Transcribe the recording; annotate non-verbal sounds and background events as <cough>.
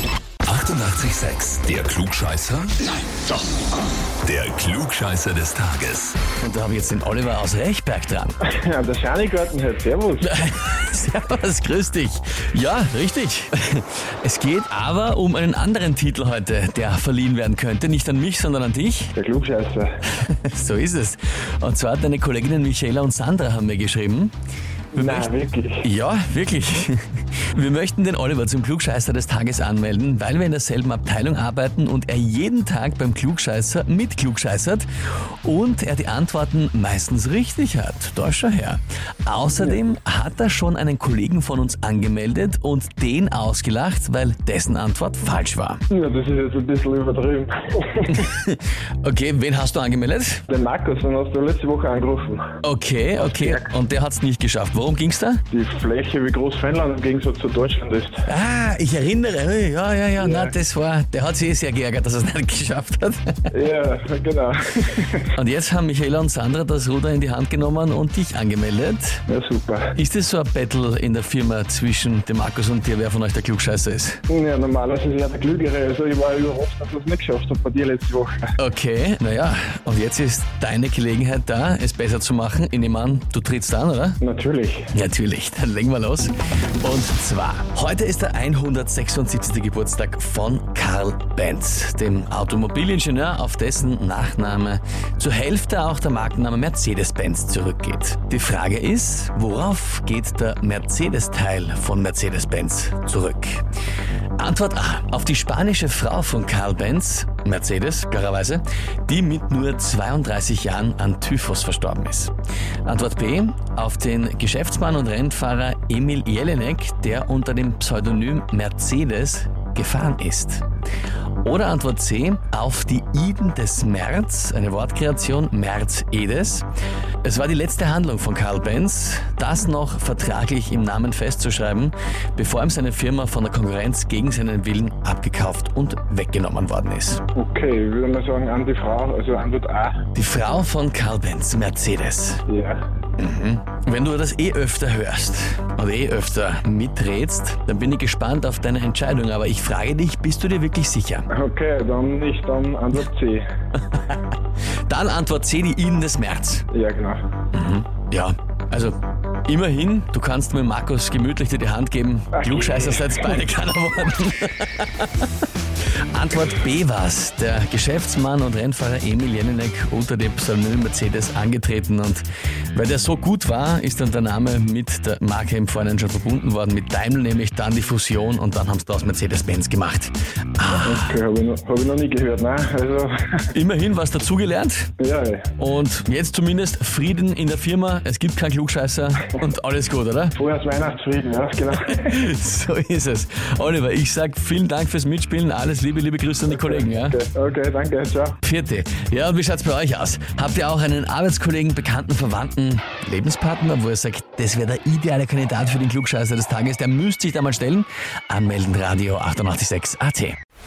88,6. Der Klugscheißer? Nein, doch. Der Klugscheißer des Tages. Und da habe ich jetzt den Oliver aus Rechberg <laughs> dran. Ja, der Schanigarten halt, servus. Servus, grüß dich. Ja, richtig. <laughs> Es geht aber um einen anderen Titel heute, der verliehen werden könnte. Nicht an mich, sondern an dich. <laughs> Der Klugscheißer. So ist es. Und zwar hat deine Kolleginnen Michaela und Sandra haben mir geschrieben. Wir Nein, Ah, wirklich. Ja, wirklich. <laughs> Wir möchten den Oliver zum Klugscheißer des Tages anmelden, weil wir in derselben Abteilung arbeiten und er jeden Tag beim Klugscheißer mit klugscheißert und er die Antworten meistens richtig hat. Deutscher Herr. Außerdem hat er schon einen Kollegen von uns angemeldet und den ausgelacht, weil dessen Antwort falsch war. <laughs> Ja, das ist jetzt ein bisschen übertrieben. <laughs> Okay, wen hast du angemeldet? Den Markus, den hast du letzte Woche angerufen. Okay, okay. Und der hat es nicht geschafft. Worum ging's da? Die Fläche, wie groß Finnland im Gegensatz zu Deutschland ist. Ah, ich erinnere. Ja, ja, ja. Na, das war, der hat sich eh sehr geärgert, dass er es nicht geschafft hat. <laughs> Ja, genau. <laughs> Und jetzt haben Michaela und Sandra das Ruder in die Hand genommen und dich angemeldet. Ja, super. Ist es so ein Battle in der Firma zwischen dem Markus und dir, wer von euch der Klugscheißer ist? Ja, normalerweise ist er der Klügere, also ich war überrascht, dass du es nicht geschafft hast bei dir letzte Woche. Okay, naja, und jetzt ist deine Gelegenheit da, es besser zu machen. Ich nehme an, du trittst an, oder? Natürlich. Natürlich, dann legen wir los. Und zwar, heute ist der 176. Geburtstag von Karl Benz, dem Automobilingenieur, auf dessen Nachname zur Hälfte auch der Markenname Mercedes-Benz zurückgeht. Die Frage ist, worauf geht der Mercedes-Teil von Mercedes-Benz zurück? Antwort A. Auf die spanische Frau von Karl Benz, Mercedes, klarerweise, die mit nur 32 Jahren an Typhus verstorben ist. Antwort B. Auf den Geschäftsmann und Rennfahrer Emil Jelinek, der unter dem Pseudonym Mercedes gefahren ist. Oder Antwort C. Auf die Iden des März, eine Wortkreation März-Edes. Es war die letzte Handlung von Karl Benz, das noch vertraglich im Namen festzuschreiben, bevor ihm seine Firma von der Konkurrenz gegen seinen Willen abgekauft und weggenommen worden ist. Okay, ich würde mal sagen, an die Frau, also Antwort A. Die Frau von Karl Benz, Mercedes. Ja. Wenn du das eh öfter hörst und eh öfter miträtst, dann bin ich gespannt auf deine Entscheidung. Aber ich frage dich, bist du dir wirklich sicher? Okay, dann nicht, dann Antwort C. Dann Antwort C, die Ihnen des März. Ja, genau. Ja, also immerhin, du kannst mir Markus gemütlich dir die Hand geben. Klugscheißer seid beide keiner worden. <laughs> Antwort B war's. Der Geschäftsmann und Rennfahrer Emil Jelinek unter dem Pseudonym Mercedes angetreten und weil der so gut war, ist dann der Name mit der Marke im Vorhinein schon verbunden worden, mit Daimler nämlich, dann die Fusion und dann haben sie daraus Mercedes-Benz gemacht. Okay, habe ich, noch- hab ich noch nie gehört, ne? Also, <laughs> Immerhin was dazugelernt, ja, ey. Und jetzt zumindest Frieden in der Firma. Es gibt keinen Klugscheißer und alles gut, oder? vorher ist Weihnachtsfrieden, ja, <laughs> genau. So ist es. Oliver, ich sag vielen Dank fürs Mitspielen. Alles Liebe, liebe Grüße an die Kollegen. Ja? Okay, okay, danke, ciao. Vierte. Ja, und wie schaut's bei euch aus? Habt ihr auch einen Arbeitskollegen, Bekannten, Verwandten, Lebenspartner, wo ihr sagt, das wäre der ideale Kandidat für den Klugscheißer des Tages? Der müsste sich da mal stellen. Anmelden Radio 886 AT.